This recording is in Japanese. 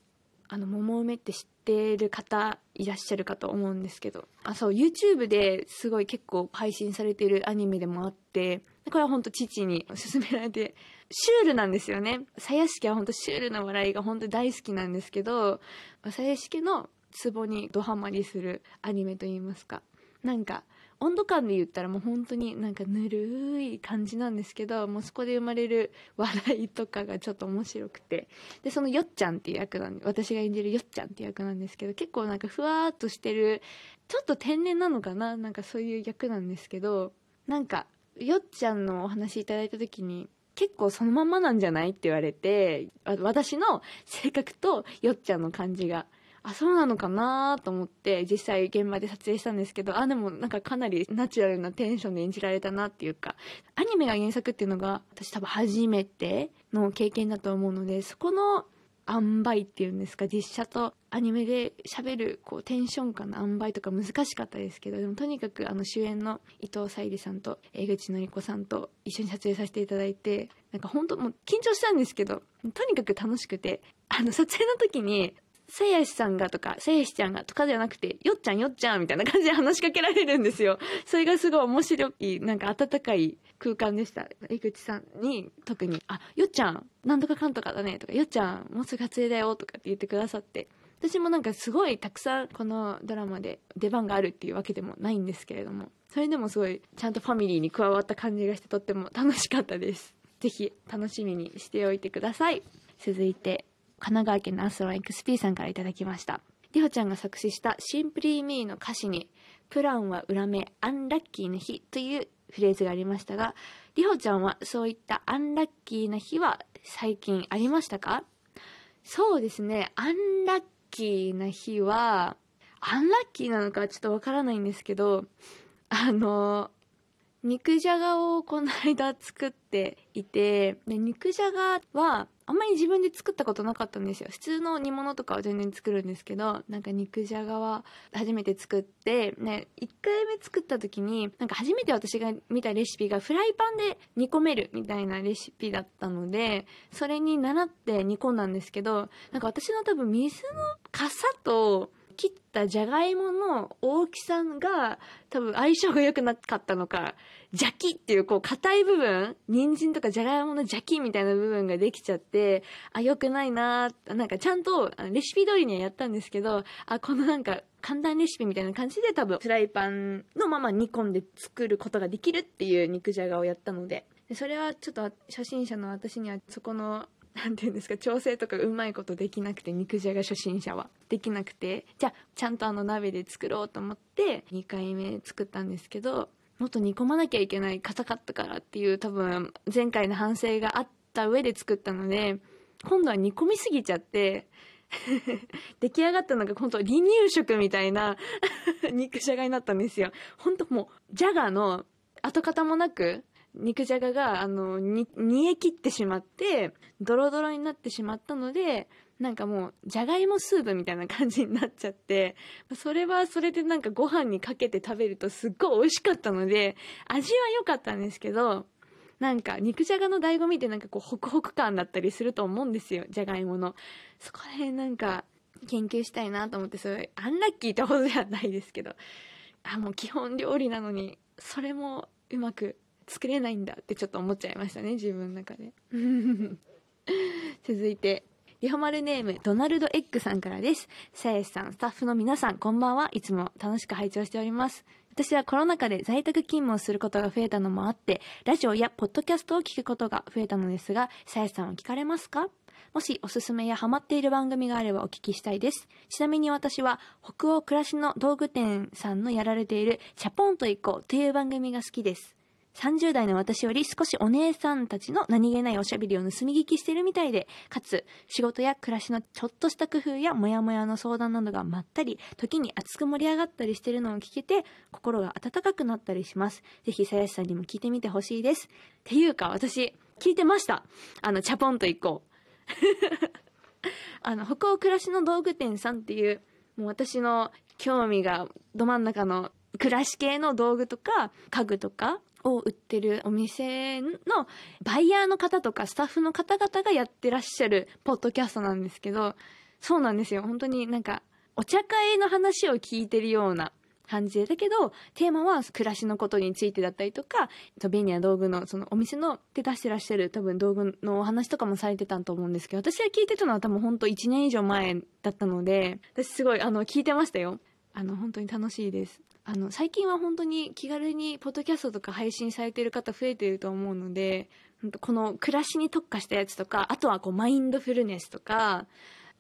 あの、桃梅って知ってる方いらっしゃるかと思うんですけど、あ、そう、YouTube ですごい結構配信されてるアニメでもあって、これは本当父に勧められて、シュールなんですよね。鞘やしは本当シュールな笑いが本当大好きなんですけど、鞘やしのツボにドハマりするアニメといいますか。なんか、温度感で言ったらもう本当になんかぬるい感じなんですけど、もうそこで生まれる笑いとかがちょっと面白くて。で、そのよっちゃんっていう役なんで、私が演じるよっちゃんっていう役なんですけど、結構なんかふわーっとしてる、ちょっと天然なのかな？なんかそういう役なんですけど、なんか、よっちゃんのお話いただいた時に、結構そのまんまなんじゃない？って言われて、私の性格とよっちゃんの感じがあ、そうなのかなと思って実際現場で撮影したんですけど、あ、でもなんかかなりナチュラルなテンションで演じられたなっていうか、アニメが原作っていうのが私多分初めての経験だと思うので、そこの塩梅っていうんですか、実写とアニメで喋るこうテンション感の塩梅とか難しかったですけど、でもとにかくあの主演の伊藤沙莉さんと江口のり子さんと一緒に撮影させていただいて、なんか本当もう緊張したんですけど、とにかく楽しくて、あの撮影の時にせいやしさんがとか、せいやしちゃんがとかではなくて、よっちゃんよっちゃんみたいな感じで話しかけられるんですよ。それがすごい面白い、なんか温かい空間でした。江口さんに特に、あ、よっちゃん、なんとかかんとかだねとか、よっちゃん、もうすぐ撮影だよとかって言ってくださって、私もなんかすごいたくさんこのドラマで出番があるっていうわけでもないんですけれども、それでもすごいちゃんとファミリーに加わった感じがしてとっても楽しかったです。ぜひ楽しみにしておいてください。続いて、神奈川県のアスロン XP さんから頂きました。りほちゃんが作詞したシンプリーミーの歌詞に、プランは裏目、アンラッキーな日というフレーズがありましたが、りほちゃんはそういったアンラッキーな日は最近ありましたか？そうですね、アンラッキーな日は、アンラッキーなのかちょっとわからないんですけど、あの、肉じゃがをこの間作っていて、で、肉じゃがはあんまり自分で作ったことなかったんですよ。普通の煮物とかは全然作るんですけど、なんか肉じゃがは初めて作って、ね、1回目作った時に、なんか初めて私が見たレシピがフライパンで煮込めるみたいなレシピだったので、それに習って煮込んだんですけど、なんか私の多分水の傘と切ったじゃがいもの大きさが多分相性が良くなかったのか、邪気っていうこう硬い部分、人参とかじゃがいもの邪気みたいな部分ができちゃって、あ、良くないななんかちゃんとレシピ通りにはやったんですけど、あ、このなんか簡単レシピみたいな感じで多分フライパンのまま煮込んで作ることができるっていう肉じゃがをやったので、それはちょっと初心者の私にはそこのなんていうんですか、調整とかうまいことできなくて、肉じゃが初心者は。できなくて、じゃあ、ちゃんとあの鍋で作ろうと思って、2回目作ったんですけど、もっと煮込まなきゃいけない、硬かったからっていう多分、前回の反省があった上で作ったので、今度は煮込みすぎちゃって、出来上がったのが本当離乳食みたいな 肉じゃがになったんですよ。本当もう、じゃがの跡形もなく、肉じゃがが、あの、に、煮え切ってしまって、ドロドロになってしまったので、なんかもう、じゃがいもスープみたいな感じになっちゃって、それはそれでなんかご飯にかけて食べるとすっごい美味しかったので、味は良かったんですけど、なんか肉じゃがの醍醐味ってなんかこうホクホク感だったりすると思うんですよ、じゃがいもの。そこら辺なんか研究したいなと思って、それアンラッキーってほどではないですけど、あ、もう基本料理なのに、それもうまく作れないんだってちょっと思っちゃいましたね、自分の中で。続いて、リホマルネーム、ドナルドエッグさんからです。さやしさん、スタッフの皆さん、こんばんは。いつも楽しく拝聴しております。私はコロナ禍で在宅勤務をすることが増えたのもあって、ラジオやポッドキャストを聞くことが増えたのですが、さやしさんは聞かれますか？もしおすすめやハマっている番組があればお聞きしたいです。ちなみに私は北欧暮らしの道具店さんのやられているチャポンと行こうという番組が好きです。30代の私より少しお姉さんたちの何気ないおしゃべりを盗み聞きしてるみたいで、かつ仕事や暮らしのちょっとした工夫やモヤモヤの相談などがまったり、時に熱く盛り上がったりしてるのを聞けて、心が温かくなったりします。ぜひ、さやしさんにも聞いてみてほしいです。っていうか、私、聞いてました。あの、チャポンと行こう。あの、北欧暮らしの道具店さんっていう、もう私の興味がど真ん中の暮らし系の道具とか家具とかを売ってるお店のバイヤーの方とかスタッフの方々がやってらっしゃるポッドキャストなんですけど、そうなんですよ。本当になんか、お茶会の話を聞いてるような感じで、だけど、テーマは暮らしのことについてだったりとか、便利な道具の、そのお店ので出してらっしゃる多分道具のお話とかもされてたと思うんですけど、私が聞いてたのは多分本当1年以上前だったので、私すごい、あの、聞いてましたよ。あの、本当に楽しいです。あの、最近は本当に気軽にポッドキャストとか配信されてる方増えてると思うので、この暮らしに特化したやつとか、あとはこうマインドフルネスとか、